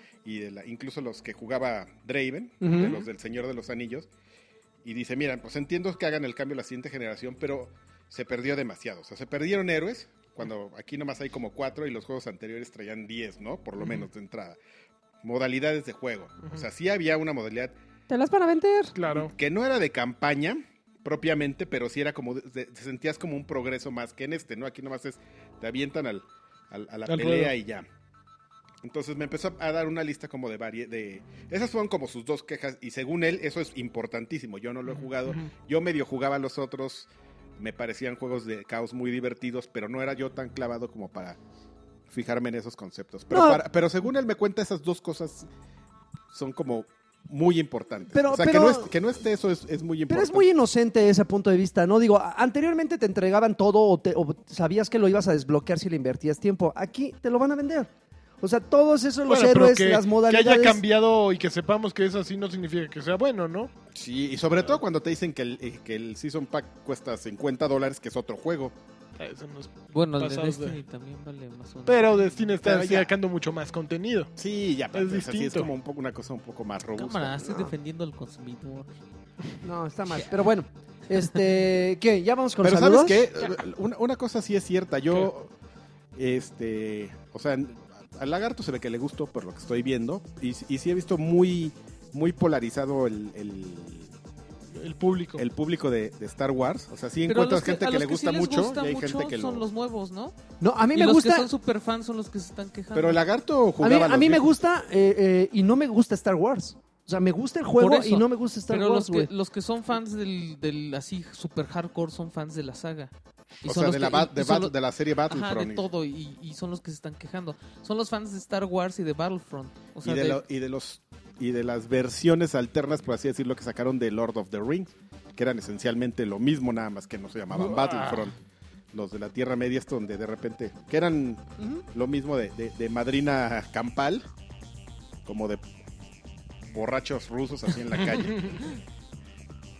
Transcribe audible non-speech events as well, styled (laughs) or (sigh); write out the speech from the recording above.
y de la, incluso los que jugaba Draven, Ujú. de los del Señor de los Anillos, y dice, mira, pues entiendo que hagan el cambio a la siguiente generación, pero se perdió demasiado. O sea, se perdieron héroes, cuando aquí nomás hay como cuatro y los juegos anteriores traían diez, ¿no? Por lo menos de entrada. Modalidades de juego. O sea, sí había una modalidad Te las van a vender. Claro. que no era de campaña propiamente, pero sí era como, de- de- te sentías como un progreso más que en este, ¿no? Aquí nomás es, te avientan al, al- a la Al pelea ruedo. y ya. Entonces me empezó a dar una lista como de varias, de... Esas fueron como sus dos quejas y según él eso es importantísimo, yo no lo he jugado, yo medio jugaba a los otros, me parecían juegos de caos muy divertidos, pero no era yo tan clavado como para fijarme en esos conceptos. Pero, No. para- pero según él me cuenta, esas dos cosas son como muy importantes. Pero- o sea, pero- que, no es- que no esté eso es, es muy Pero importante. es muy inocente ese punto de vista, ¿no? Digo, a- anteriormente te entregaban todo o, te- o sabías que lo ibas a desbloquear si le invertías tiempo. Aquí te lo van a vender. O sea, todos esos los Bueno, pero héroes, que- las modalidades. Que haya cambiado y que sepamos que es así no significa que sea bueno, ¿no? Sí, y sobre todo cuando te dicen que el, eh, que el Season Pack cuesta 50 dólares, que es otro juego. Eso no es- Bueno, el de Pasados de- Destiny también vale más o menos. Pero Destiny está Pero ya. sacando mucho más contenido. Sí, ya, pero es, así, es distinto. como un poco, una cosa un poco más robusta. Cámara, estoy defendiendo al consumidor. No, está mal. Pero bueno, este, ¿qué? ¿Ya vamos con Pero Eh, saludos? ¿sabes qué? Una, una cosa sí es cierta. Yo, este, o sea, al lagarto se ve que le gustó por lo que estoy viendo. Y, y sí he visto muy, muy polarizado el, el, El público. el público de, de Star Wars. O sea, sí Pero a encuentras los que- gente a que, los le que sí gusta les mucho gusta y hay mucho gente que lo... son los nuevos, ¿no? No, a mí y me los gusta. que son super fans son los que se están quejando. Pero el lagarto A mí, jugaba a mí me gusta gusta eh, eh, y no me gusta Star Wars. O sea, me gusta el juego Por eso. y no me gusta Star Pero Wars, los güey. que, los que son fans del, del así super hardcore son fans de la saga. Y O son sea, los de que- la, bat- y- de y son bat- los- de la serie Ajá, Battlefront. de todo y, y son los que se están quejando. Son los fans de Star Wars y de Battlefront. O sea, y, de de- lo- y de los y de las versiones alternas, por así decirlo, que sacaron de Lord of the Rings, que eran esencialmente lo mismo, nada más que no se llamaban Battlefront. Los de la Tierra Media, es donde de repente, que eran Ujú. lo mismo de, de- de madrina campal, como de borrachos rusos así en la (laughs) calle,